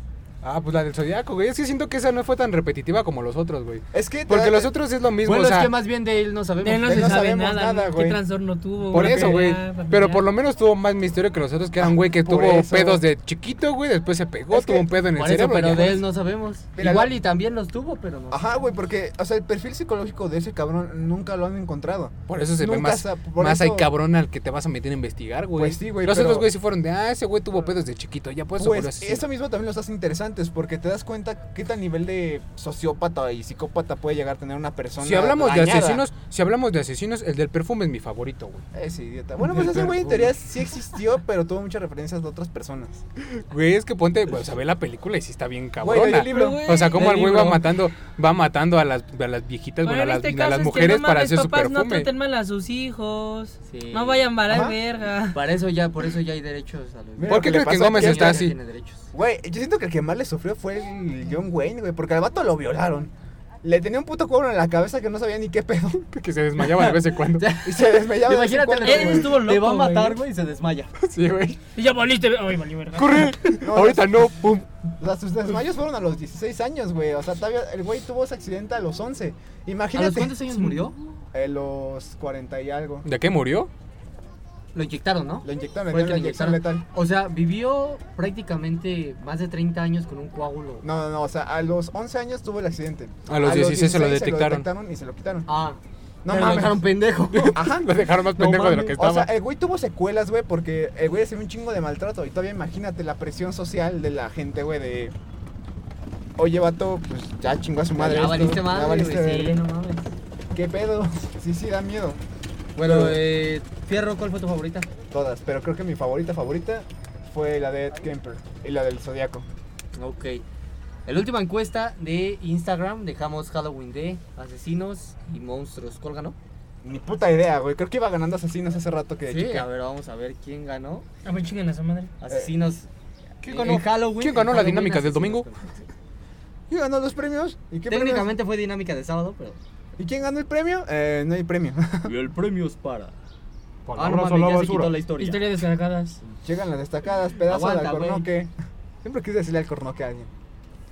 Ah, pues la del zodiaco, güey. Es que siento que esa no fue tan repetitiva como los otros, güey. Es que. te- Porque los otros es lo mismo, Bueno, o sea, es que más bien de él no sabemos. De él no de se no sabe sabemos nada, nada, ¿no? güey. qué trastorno tuvo. por güey, eso, güey. pues, familiar. Pero por lo menos tuvo más misterio que los otros, que era un güey que Por tuvo eso. pedos de chiquito, güey. Después se pegó, Es que- tuvo un pedo en el Por eso, cerebro. pero ya. de él no sabemos. Mira, Igual lo- y también los tuvo, pero no. Ajá, güey, porque, o sea, el perfil psicológico de ese cabrón nunca lo han encontrado. Por eso se ve Nunca más, sa- por más eso- hay cabrón al que te vas a meter a investigar, güey. Pues sí, güey, Los pero- otros, güey, sí fueron de, ah, ese güey tuvo pedos de chiquito, ya por eso Pues volvió asesino. eso mismo también los hace interesantes porque te das cuenta qué tal nivel de sociópata y psicópata puede llegar a tener una persona. Si hablamos de dañada. asesinos, si hablamos de asesinos, el del perfume es mi favorito, güey. Ese idiota. Bueno, pues ese güey en teoría sí existió, pero tuvo muchas referencias de otras personas. Güey, es que ponte, o sea, ve la película y sí está bien Güey, leí cabrona. el libro. Pero, o sea, como del el güey libro. va matando, va matando a las, a las viejitas, bueno, Bueno, a en las, este a caso las es mujeres que no para mames, hacer su papás, no perfume. traten mal a sus hijos. Sí. No vayan a la Ajá. verga. Para eso ya, por eso ya hay derechos a los. Mira, ¿Por qué lo le crees que pasó a Gómez Keanu. está Ya así? tiene derechos. Güey, yo siento que el que más le sufrió fue el John Wayne, güey, porque al vato lo violaron. Le tenía un puto cuadro en la cabeza que no sabía ni qué pedo. Que se desmayaba de vez en cuando. Y se desmayaba. de vez en Imagínate, eh, cuando, le- Él estuvo le va a loco, güey. matar, güey, y se desmaya. sí, güey. Y ya valiste, ay, valí verga. ¡Corre! No, Ahorita no, pum. O sea, Pues, sus desmayos fueron a los 16 años, güey. O sea, todavía el güey tuvo ese accidente a los 11. ¿A los Imagínate. cuántos años murió? Eh, los 40 y algo. ¿De qué murió? Lo inyectaron, ¿no? Lo inyectaron, Fue le el que dieron la le inyección letal. O sea, vivió prácticamente más de 30 años con un coágulo. No, no, no, o sea, a los 11 años tuvo el accidente. A los 16 se lo detectaron. y se lo quitaron. Ah, No no pero lo mames. Ah, dejaron pendejo. Ajá. Lo dejaron más No pendejo de lo mames. que O estaba. sea, el güey tuvo secuelas, güey, porque el güey recibió un chingo de maltrato. Y todavía imagínate la presión social de la gente, güey, de... Oye, vato, pues ya chingó a su madre ya esto, valiste ya madre, valiste güey, sí, verga. no mames. ¿Qué pedo? Sí, sí, da miedo. Bueno, eh, Fierro, ¿cuál fue tu favorita? Todas, pero creo que mi favorita favorita fue la de Ed Kemper y la del Zodiaco. Ok. En la última encuesta de Instagram dejamos Halloween de asesinos y monstruos. ¿Cuál ganó? Ni puta idea, güey. Creo que iba ganando asesinos hace rato que de Sí, chica. a ver, vamos a ver quién ganó. A mí chingan a su madre. Asesinos. ¿Quién en ganó? Halloween, ¿Quién ganó en la Halloween, dinámica del asesinos. domingo? ¿Quién ganó los premios? ¿Y qué premios? Técnicamente fue dinámica de sábado, pero. ¿Y quién ganó el premio? Eh, no hay premio. Y el premio es para. Ah, no Palabras a mames, la ya se basura. quitó la historia. Historias descargadas. Llegan las destacadas, pedazo de Aguanta, güey. alcornoque. Siempre quise decirle alcornoque a alguien.